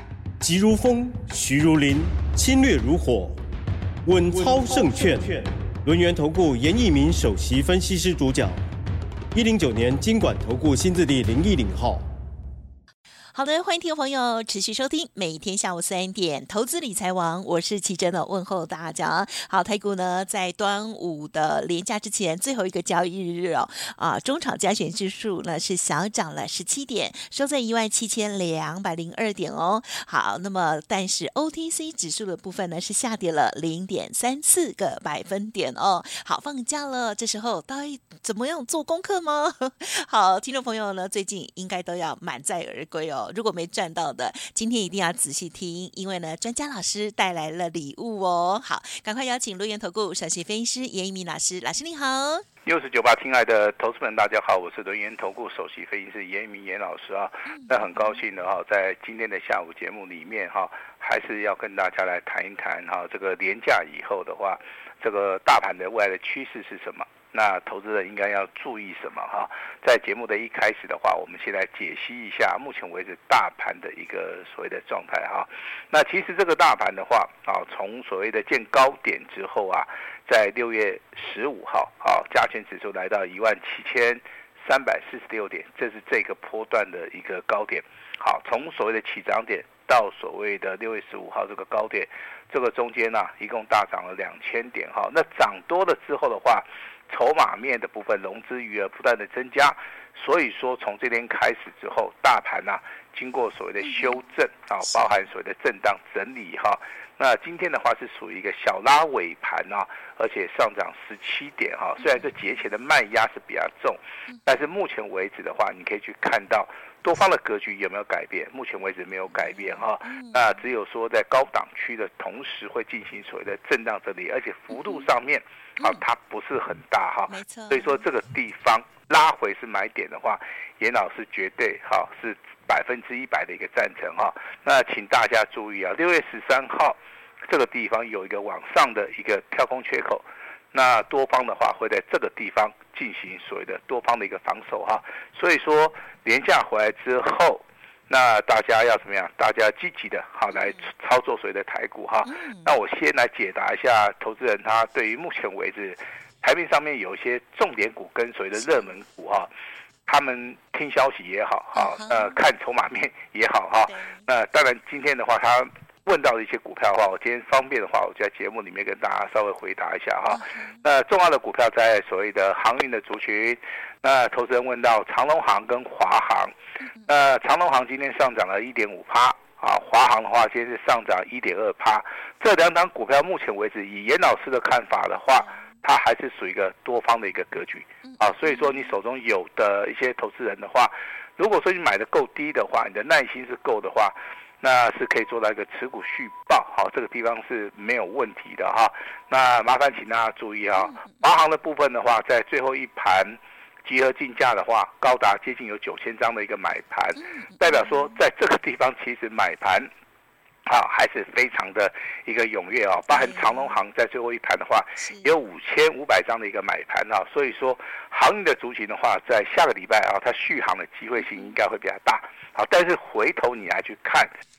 急如风，徐如林，侵略如火，稳操胜券。轮源投顾严一民首席分析师主讲。一零九年金管投顾新字第零一零号。好的，欢迎听众朋友持续收听每天下午三点投资理财王，我是琦蓁的问候大家。好，台股呢在端午的连假之前最后一个交易日哦，啊，中场加权指数呢是小涨了十七点，收在一万七千两百零二点哦。好，那么但是 OTC 指数的部分呢是下跌了零点三四个百分点哦。好，放假了，这时候到底怎么样做功课吗？好，听众朋友呢最近应该都要满载而归哦。如果没赚到的，今天一定要仔细听，因为呢，专家老师带来了礼物哦。好，赶快邀请轮源投顾首席分析师严一鸣老师，老师你好。六十九八，亲爱的投资们，大家好，我是轮源投顾首席分析师严一民严老师啊。那很高兴的哈，在今天的下午节目里面哈，还是要跟大家来谈一谈哈，这个连假以后的话，这个大盘的未来的趋势是什么？那投资人应该要注意什么哈？在节目的一开始的话，我们先来解析一下目前为止大盘的一个所谓的状态哈。那其实这个大盘的话啊，从所谓的见高点之后啊，在六月十五号啊，加权指数来到一万七千三百四十六点，这是这个波段的一个高点。好，从所谓的起涨点到所谓的六月十五号这个高点，这个中间呢，一共大涨了两千点哈。那涨多了之后的话，筹码面的部分，融资余额不断的增加，所以说从这天开始之后，大盘呢、啊、经过所谓的修正啊，包含所谓的震荡整理哈。那今天的话是属于一个小拉尾盘啊，而且上涨十七点哈。虽然这节前的卖压是比较重，但是目前为止的话，你可以去看到多方的格局有没有改变？目前为止没有改变哈。那只有说在高档区的同时会进行所谓的震荡整理，而且幅度上面。好，它不是很大哈，没错。所以说这个地方拉回是买点的话，严老师绝对哈是百分之一百的一个赞成哈。那请大家注意啊，六月十三号这个地方有一个往上的一个跳空缺口，那多方的话会在这个地方进行所谓的多方的一个防守哈。所以说廉价回来之后。那大家要怎么样？大家积极的好来操作所谓的台股哈。那我先来解答一下投资人他对于目前为止台面上面有一些重点股跟所谓的热门股哈，他们听消息也好哈，呃看筹码面也好哈。那当然今天的话他问到的一些股票的话，我今天方便的话，我就在节目里面跟大家稍微回答一下哈。那重要的股票在所谓的航运的族群。那投资人问到长隆航跟华航，那长隆航今天上涨了一点五趴啊，华航的话今天是上涨一点二趴，这两档股票目前为止以严老师的看法的话，它还是属于一个多方的一个格局啊，所以说你手中有的一些投资人的话，如果说你买的够低的话，你的耐心是够的话，那是可以做到一个持股续报，好，这个地方是没有问题的哈。那麻烦请大家注意啊，华航的部分的话，在最后一盘。集合竞价的话，高达接近有九千张的一个买盘，代表说在这个地方其实买盘啊还是非常的一个踊跃啊，包含长隆行在最后一盘的话，有五千五百张的一个买盘啊，所以说航运的族群的话，在下个礼拜啊，它续航的机会性应该会比较大。好，但是回头你来去看，